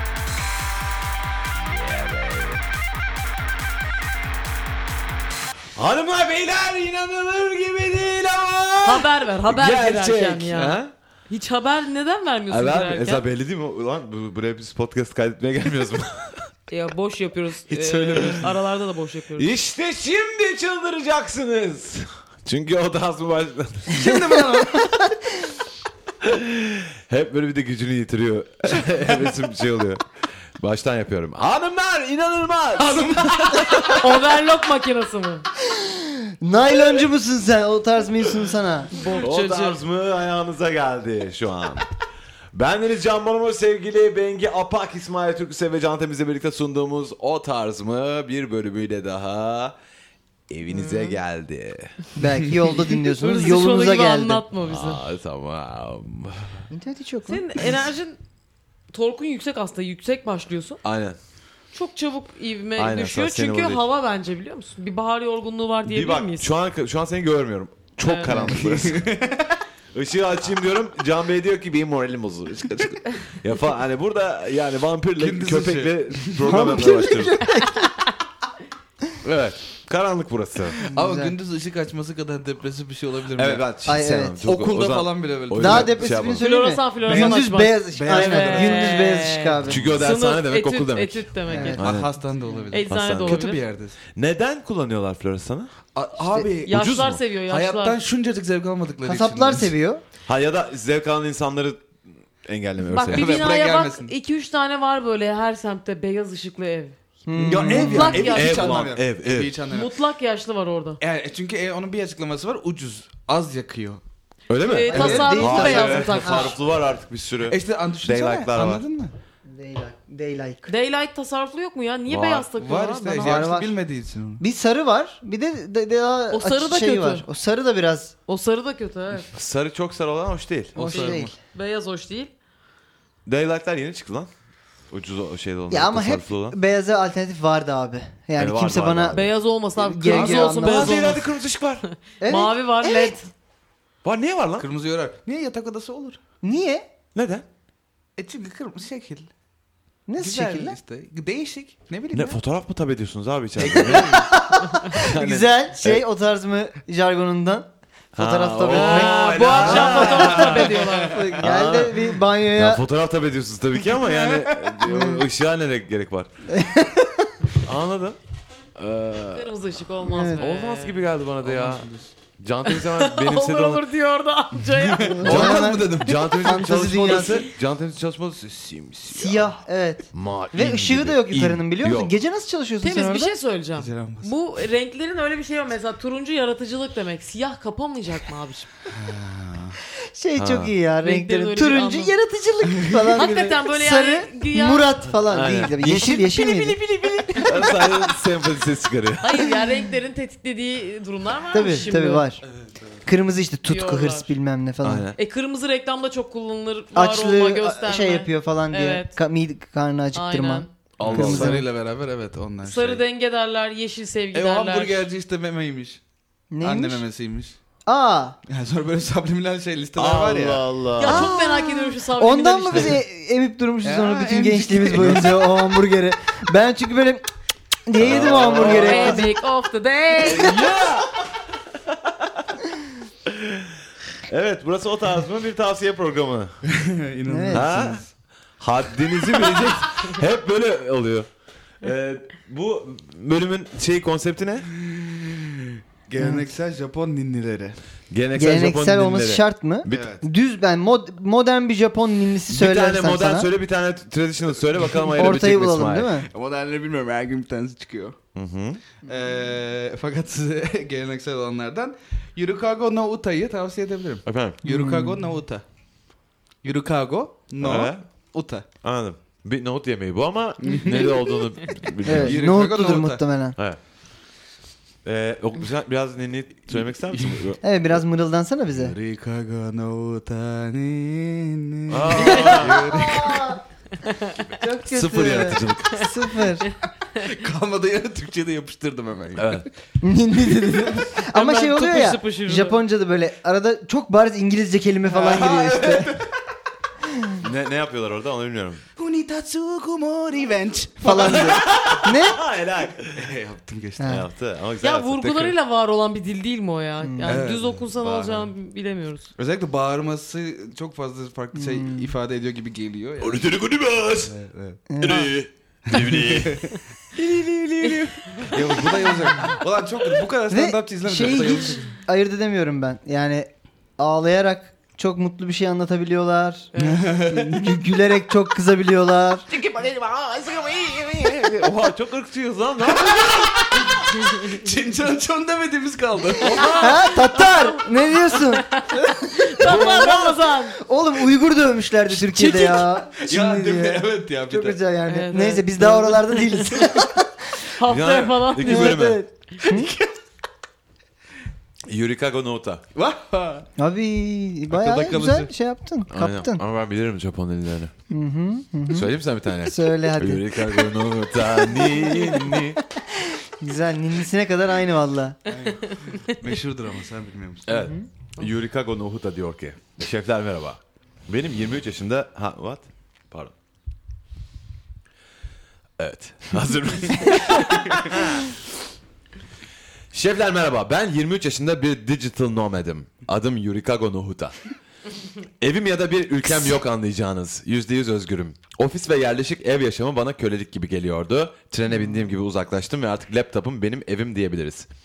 Evet. Hanımlar beyler inanılır gibi değil ama. Haber ver haber girerken ya. Ha? Hiç haber neden vermiyorsun Abi abi girerken? Eza belli değil mi? Ulan bu- buraya biz podcast kaydetmeye gelmiyoruz mu? Ya boş yapıyoruz. Hiç Ee, söylemiyorsun. Aralarda da boş yapıyoruz. işte şimdi çıldıracaksınız. Çünkü o da az mı başladı? Şimdi mi lan o? Hep böyle bir de gücünü yitiriyor. Hevesim bir şey oluyor. Baştan yapıyorum. Hanımlar inanılmaz. Overlock makinesi mi? Nayloncu musun sen? O tarz mıyım sana? O tarz mı ayağınıza geldi şu an. Bendeniz Can Bonomo, sevgili Bengi Apak, İsmail Türküse ve Can Temiz'le birlikte sunduğumuz O Tarz mı bir bölümüyle daha evinize geldi. Belki yolda dinliyorsunuz. Hırsız yolunuza şovu gibi geldi. anlatma bizi. Aa, tamam. İnternet hiç yok mu? Senin enerjin torkun yüksek aslında. Yüksek başlıyorsun. Aynen. Çok çabuk ivme Aynen, düşüyor. sustainable Çünkü değil. hava bence biliyor musun? Bir bahar yorgunluğu var Bir diyebilir bak miyiz? şu an şu an seni görmüyorum. Çok Evet. karanlık burası. Işığı açayım diyorum. Can Bey diyor ki benim moralim bozuldu. Çık, çık. ya falan. Hani burada yani vampirle Gündüz köpekle program yapmaya başlıyoruz. evet. Karanlık burası. Ama Güzel. gündüz ışık açması kadar depresif bir şey olabilir mi? Evet ya? ben hiç Ay, sevmem. evet. Çok- o Okulda zaman- falan bile böyle. o yüzden Daha şey depresifini yapalım. söyleyeyim mi? Floresan, floresan Gündüz açmak. beyaz ışık. Beyaz Aynen. Evet. Gündüz beyaz ışık abi. Çünkü o dershane demek etüt, okul demek. Etüt demek. Evet. etüt. Bak hastanede olabilir. Eczane de Hastane. olabilir. Kötü bir yerdesin. Neden kullanıyorlar floresanı? A- abi Yaşlılar mu? seviyor yaşlılar. hayattan şuncacık zevk almadıkları için. Kasaplar seviyor. Ha ya da zevk alan insanları engelleme Bak örseği. bir Buraya binaya bak gelmesin. 2-3 tane var böyle her semtte beyaz ışıklı ev. Ya ev ya. Mutlak Ev, yaşlı. Hmm. hiç Ev ulan, anlamıyorum. ev, ev. Hiç anlamıyorum. Mutlak yaşlı var orada. Yani e, çünkü ev, onun bir açıklaması var ucuz. Az yakıyor. Öyle mi? Ee, değil tasarruflu tabii. beyaz evet, takmış. tasarruflu var artık bir sürü. E işte an düşünsene Daylight'lar var. anladın mı? Daylight. Daylight. Daylight tasarruflu yok mu ya? Niye Var. beyaz takıyorlar? Var işte Ben Var, yaşlı var. bilmediği için onu. Bir sarı var. Bir de, de, de daha O sarı açık da şey kötü. var. O sarı da biraz O sarı da kötü evet. Sarı çok sarı olan hoş değil. O hoş sarı değil. Beyaz hoş değil. Daylight'lar yeni çıktı lan. Ucuz o şeyde olan. Ya ama hep tasarruflu olan. E, beyaza alternatif vardı abi. Yani Evet, var, kimse var, bana var. Beyaz olmasa abi Geri kırmızı geri olsun anlamaz. beyaz Bazı olmasın. yerlerde kırmızı ışık var. Evet. Mavi var led. Var niye var lan? Kırmızı yorar. Niye yatak odası olur? Niye? Neden? E çünkü kırmızı şekil. Nasıl Güzel şekiller? işte. Değişik. Ne bileyim Ne ya. fotoğraf mı tab ediyorsunuz abi içeride? Yani- Güzel şey o tarz mı jargonundan? Fotoğraf tabii. Ha, Bu o- akşam fotoğraf tabi Gel de bir banyoya e, Ya fotoğraf tabi ediyorsunuz tabii ki ama yani e, ışığa ne gerek var? Anladım. Ee, Kırmızı ışık olmaz Evet. be. olmaz gibi geldi bana da ya. Olmaz diyorsun. Can Temiz hemen benimsedi olur onu. olur diyor orada amcaya. Olmaz mı dedim? Can Temiz'in Fantezi çalışma odası. dünyası. Can Temiz'in çalışma odası simsiyah. siyah evet. Ma- Ve in ışığı gibi, da yok in. yukarının biliyor musun? Yok. Gece nasıl çalışıyorsun sen Temiz bir orada? şey söyleyeceğim. Güzel olmaz. Bu renklerin öyle bir şey var. Mesela turuncu yaratıcılık demek. Siyah kapanmayacak mı abiciğim? Şey Ha. çok iyi ya Renklerin öyle renklerin. bir Turuncu anlamı. yaratıcılık falan gibi. Hakikaten böyle Sarı, yani güya- Murat falan Aynen. değil tabii. Yeşil yeşil Bili şey bili miydi? bili bili. Ben sadece senfoni ses çıkarıyor. Hayır ya renklerin tetiklediği durumlar var Tabii şimdi. tabii var. Kırmızı işte tutku Diyorlar. hırs bilmem ne falan. Aynen. E kırmızı reklamda çok kullanılır. Var olma Açlığı a- gösterme. şey yapıyor falan diye. Evet. Ka- mide karnı acıktırma. Aynen. Allah Kırmızı Kırmızı. sarıyla beraber evet onlar Sarı şey. denge derler, yeşil sevgi E o derler. hamburgerci işte memeymiş. Neymiş? Anne memesiymiş. Aa. Yani sonra böyle subliminal şey listeler Allah. var ya. Allah Allah. Ya çok merak ediyorum şu sabriminden Ondan mı işte. biz e- emip durmuşuz Ya, sonra bütün emzik. gençliğimiz boyunca o hamburgeri? Ben çünkü böyle diye yedim o hamburgeri. Epic of the day. Evet burası o tarz mı bir tavsiye programı. İnanılmaz. Ha? Haddinizi bilecek. Hep böyle oluyor. Ee, bu bölümün şey konsepti ne? Geleneksel Japon ninnileri. Geleneksel, Geleneksel Japon olması dinleri. şart mı? Bir, Evet. Düz ben mod- modern bir Japon ninnisi bir tane söylersem modern sana. söyle bir tane traditional söyle bakalım ayırabilecek ortayı mi bulalım İsmail? değil mi? Modernleri bilmiyorum her gün bir tanesi çıkıyor. Hı hı. Ee, fakat size geleneksel olanlardan Yurukago no Uta'yı tavsiye edebilirim. Efendim Yurukago no Uta. Yurukago no Evet. Uta. anladım. Bir nohut yemeği bu ama ne olduğunu bilmiyorum. Evet. Yürü, Nohutludur kagadol da. muhtemelen. Evet. Ee, o- sen biraz ninni söylemek ister misin? Evet biraz mırıldansana bize. Yurukago no Uta ninni. Aa, Çok kötü. sıfır yaratıcılık. Sıfır. Kalmadı ya Türkçe'de yapıştırdım hemen. Evet. Ninni dedi. Ama Hemen şey oluyor tıpış ya. tıpış yürü. Japonca'da böyle arada çok bariz İngilizce kelime falan giriyor işte. ne, ne yapıyorlar orada onu bilmiyorum. Unitatsu kumo revenge falan diyor. ne? Ha helal. Yaptım geçti. Ne Ha. yaptı ama güzel Ya yaptı. vurgularıyla var olan bir dil değil mi o ya? Hmm. Yani Evet. düz okunsa ne Var. olacağını bilemiyoruz. Özellikle bağırması çok fazla farklı şey Hmm. ifade ediyor gibi geliyor. Yani. Orada konumuz. Evet, evet. Ri, divri. Ya, bu da yazılacak. Ulan çok bu kadar stand-upçı Ve izlemedim. Bu şeyi da hiç yazılacak. ayırt edemiyorum ben. Yani ağlayarak çok mutlu bir şey anlatabiliyorlar. Gü- Gülerek çok kızabiliyorlar. Ee, Oha çok ırkçıyız lan. Ne yapıyorsun? Çin çan çon demediğimiz kaldı. ha Tatar ne diyorsun? Ramazan Ramazan. Oğlum Uygur dövmüşlerdi Türkiye'de ya. ya Çinli değil mi? diye. Evet ya bir Çok de. güzel yani. Evet, Neyse evet. biz daha oralarda değiliz. Haftaya Yani falan. iki diyor. bölüm- Evet, evet. Yurikago Nouta. Vah! Abi bayağı Akılda güzel kalıcı. şey yaptın. Aynen. Kaptın. Ama ben bilirim Japon dillerini. Söyleyeyim mi sana bir tane? Söyle hadi. Yurikago Nouta ni ni. Güzel. Ninnisine kadar aynı valla. Meşhurdur ama sen bilmiyor musun? Evet. Yurikago Nohuta diyor ki. Şefler merhaba. Benim 23 yaşında... Ha what? Pardon. Evet. Hazır mısın? Şefler merhaba. Ben 23 yaşında bir digital nomadım. Adım Yurikago Nohuta. Evim ya da bir ülkem yok anlayacağınız. %100 özgürüm. Ofis ve yerleşik ev yaşamı bana kölelik gibi geliyordu. Trene bindiğim gibi uzaklaştım ve artık laptopum benim evim diyebiliriz.